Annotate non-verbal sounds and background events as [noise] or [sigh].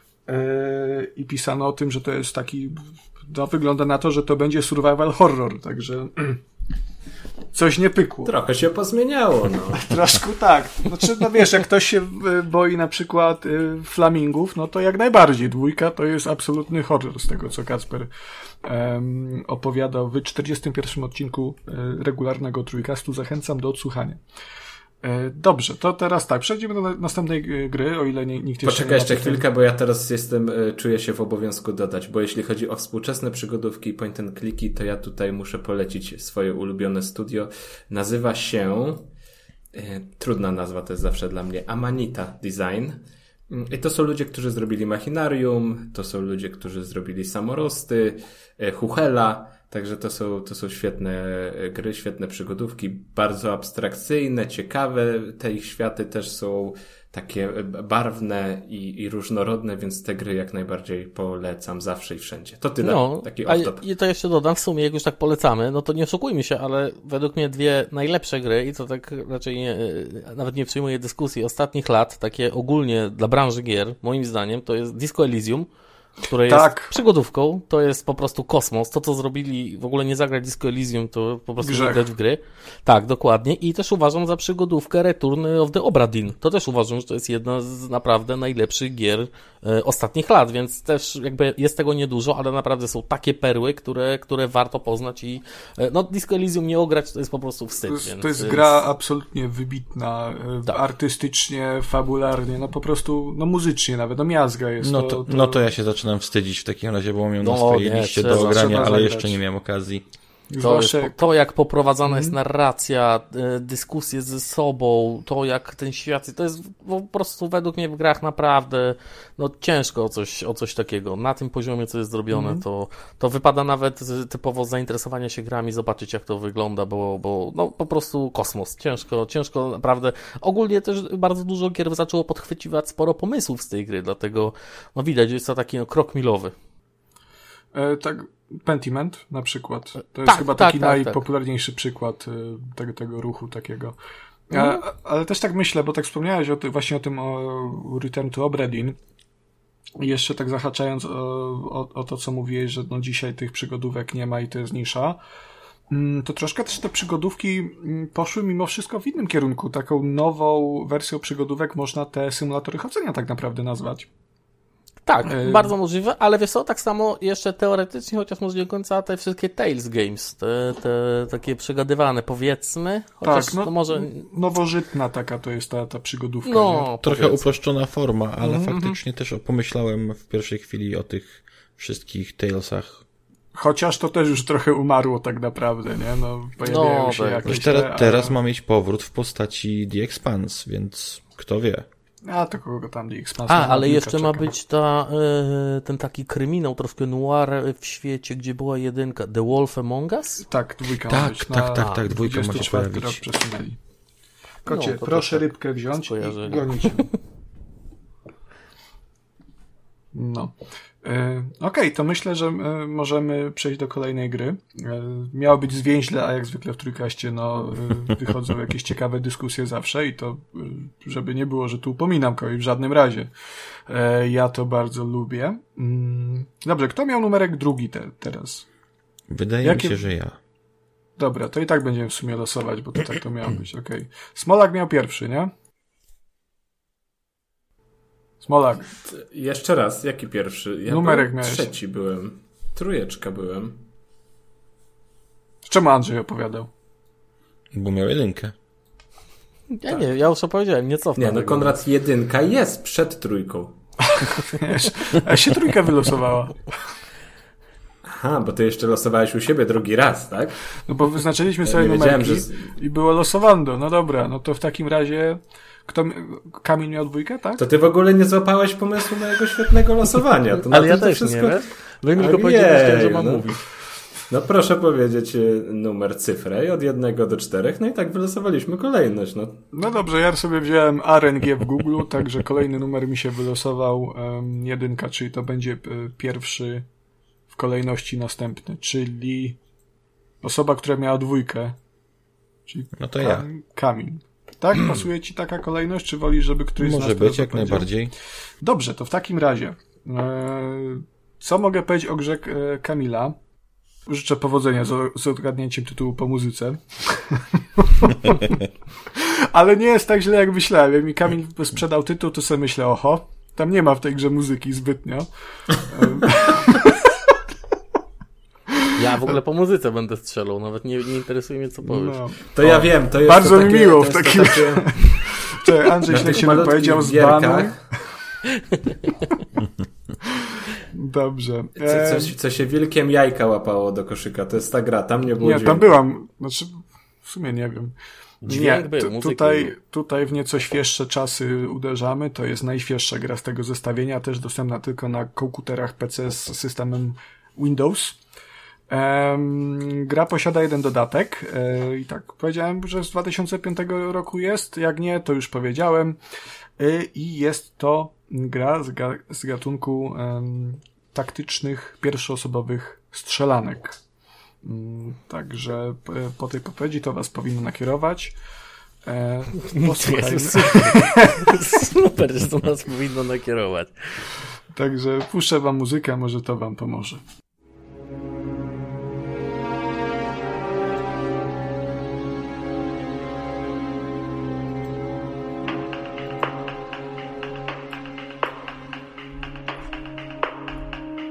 yy, i pisano o tym, że to jest taki, no wygląda na to, że to będzie survival horror, także [clears throat] coś nie pykło. Trochę się pozmieniało, no. [laughs] Troszkę tak. Znaczy, no wiesz, jak ktoś się boi na przykład y, flamingów, no to jak najbardziej. Dwójka to jest absolutny horror z tego, co Kacper um, opowiadał w 41 odcinku y, regularnego trójkastu. Zachęcam do odsłuchania. E, dobrze, to teraz tak, przejdziemy do następnej gry, o ile nikt jeszcze Poczekaj jeszcze chwilkę, bo ja teraz jestem, e, czuję się w obowiązku dodać, bo jeśli chodzi o współczesne przygodówki i point and to ja tutaj muszę polecić swoje ulubione studio. Nazywa się, e, trudna nazwa to jest zawsze dla mnie, Amanita Design. I to są ludzie, którzy zrobili Machinarium, to są ludzie, którzy zrobili Samorosty, Huchela, Także to są, to są świetne gry, świetne przygodówki, bardzo abstrakcyjne, ciekawe. Te ich światy też są takie barwne i, i różnorodne, więc te gry jak najbardziej polecam zawsze i wszędzie. To tyle, no, taki off-top. A to jeszcze dodam, w sumie jak już tak polecamy, no to nie oszukujmy się, ale według mnie dwie najlepsze gry i to tak raczej nie, nawet nie przyjmuję dyskusji ostatnich lat, takie ogólnie dla branży gier, moim zdaniem, to jest Disco Elysium, które tak. jest przygodówką, to jest po prostu kosmos. To, co zrobili, w ogóle nie zagrać Disco Elysium, to po prostu Grzech. grać w gry. Tak, dokładnie. I też uważam za przygodówkę Return of the Obra Dinn. To też uważam, że to jest jedna z naprawdę najlepszych gier e, ostatnich lat, więc też jakby jest tego niedużo, ale naprawdę są takie perły, które, które warto poznać i e, no Disco Elysium nie ograć to jest po prostu wstyd. To jest, więc, to jest gra absolutnie wybitna, e, tak. artystycznie, fabularnie, no po prostu, no muzycznie nawet, no miazga jest. No to, to, to... No to ja się zaczynam zaczynam wstydzić w takim razie, bo mam no, na swojej nie, liście do ogrania, ale jeszcze nie miałem okazji. To, jest, to jak poprowadzana mm. jest mhm. narracja, e, dyskusje ze sobą, to jak ten świat, to jest po prostu według mnie w grach naprawdę no, ciężko o coś, o coś takiego. Na tym poziomie, co jest zrobione, mm. to, to wypada nawet typowo zainteresowania się grami, zobaczyć jak to wygląda, bo, bo no, po prostu kosmos. Ciężko, ciężko naprawdę. Ogólnie też bardzo dużo gier zaczęło podchwyciwać sporo pomysłów z tej gry, dlatego no, widać, że jest to taki no, krok milowy. E, tak, Pentiment na przykład. To jest tak, chyba tak, taki tak, tak, najpopularniejszy przykład y, tego, tego ruchu takiego. Mhm. ale też tak myślę, bo tak wspomniałeś o ty, właśnie o tym o Return to Obredin. I jeszcze tak zahaczając o, o, o, to, co mówiłeś, że no dzisiaj tych przygodówek nie ma i to jest nisza, mm, to troszkę też te przygodówki mm, poszły mimo wszystko w innym kierunku. Taką nową wersją przygodówek można te symulatory chodzenia tak naprawdę nazwać. Tak, y bardzo możliwe, ale wiesz co, tak samo jeszcze teoretycznie, chociaż może nie do końca te wszystkie Tales Games, te, te takie przegadywane powiedzmy, chociaż tak, no, może... Nowożytna taka to jest ta, ta przygodówka. No, Trochę powiedzmy. uproszczona forma, ale mm -hmm. faktycznie też pomyślałem w pierwszej chwili o tych wszystkich Talesach. Chociaż to też już trochę umarło tak naprawdę, nie? No, pojawiają no, się tak. jakieś... Teraz, te, ale... teraz ma mieć powrót w postaci The Expanse, więc kto wie. A to kogo tam DX Master. A, ale jeszcze czeka. ma być no. ta, e, ten taki kryminał, troszkę noir w świecie, gdzie była jedynka. The Wolf Among Us? Tak, dwójka tak, ma być tak, na tak, tak, tak, dwójka ma się pojawić. rok przesunęli. Kocie, no, proszę tak rybkę wziąć i gonić. [laughs] No. E, okej, okay, to myślę, że e, możemy przejść do kolejnej gry. E, miało być zwięźle, a jak zwykle w trójkaście no, wychodzą jakieś ciekawe dyskusje zawsze i to, żeby nie było, że tu upominam kogoś w żadnym razie. Ja to bardzo lubię. Mm, dobrze, kto miał numerek drugi te, teraz? Wydaje Jakie... mi się, że ja. Dobra, to i tak będziemy w sumie losować, bo to tak to miało być, okej. Okay. Smolak miał pierwszy, nie? Smolak. Jeszcze raz, jaki pierwszy? Ja Numerek miałeś. Trzeci byłem. Trójeczka byłem. Czemu Andrzej opowiadał? Bo miał jedynkę. Ja tak. nie, ja już opowiedziałem, nie cofnę. Nie, no Konrad jedynka jest przed trójką. [laughs] A się trójka wylosowała. Aha, bo ty jeszcze losowałeś u siebie drugi raz, tak? No bo wyznaczyliśmy sobie ja numerki że... i było losowando. No dobra, no to w takim razie kto, Kamil miał dwójkę, tak? To ty w ogóle nie złapałeś pomysłu mojego świetnego losowania. To [laughs] Ale ja też wszystko... nie, wiesz? Wy mi tylko powiedzieliście, że mam no. mówić. No proszę powiedzieć e, numer cyfrę i od jednego do czterech, no i tak wylosowaliśmy kolejność. No, no dobrze, ja sobie wziąłem RNG w Google, także kolejny numer mi się wylosował um, jedynka, czyli to będzie e, pierwszy kolejności następny, czyli osoba, która miała dwójkę. Czyli no to ja. Kamil. Tak? [clears throat] Pasuje ci taka kolejność, czy wolisz, żeby któryś Może z nas być, jak najbardziej. Dobrze, to w takim razie. E, co mogę powiedzieć o grze e, Kamila? Życzę powodzenia z, z odgadnięciem tytułu po muzyce. [laughs] Ale nie jest tak źle, jak myślałem. Jak mi Kamil sprzedał tytuł, to sobie myślę, oho, tam nie ma w tej grze muzyki zbytnio. [laughs] Ja w ogóle po muzyce będę strzelał, nawet nie, nie interesuje mnie, co powiesz. No. To o, ja wiem, to jest Bardzo to mi miło w takim... Takie... [laughs] Cześć, Andrzej źle się powiedział z banu. [laughs] Dobrze. Co, coś, co się wilkiem jajka łapało do koszyka, to jest ta gra, tam nie było Nie, dźwięku. tam byłam, znaczy w sumie nie wiem. Dźwięk nie, był, tutaj, tutaj w nieco świeższe czasy uderzamy, to jest najświeższa gra z tego zestawienia, też dostępna tylko na komputerach PC z systemem Windows. Gra posiada jeden dodatek e, i tak powiedziałem, że z 2005 roku jest, jak nie, to już powiedziałem e, i jest to gra z, ga z gatunku taktycznych, pierwszoosobowych strzelanek. Mm, także po tej podpowiedzi to was powinno nakierować. E, posłuchajmy. [laughs] Super, że to nas powinno nakierować. Także puszczę wam muzykę, może to wam pomoże.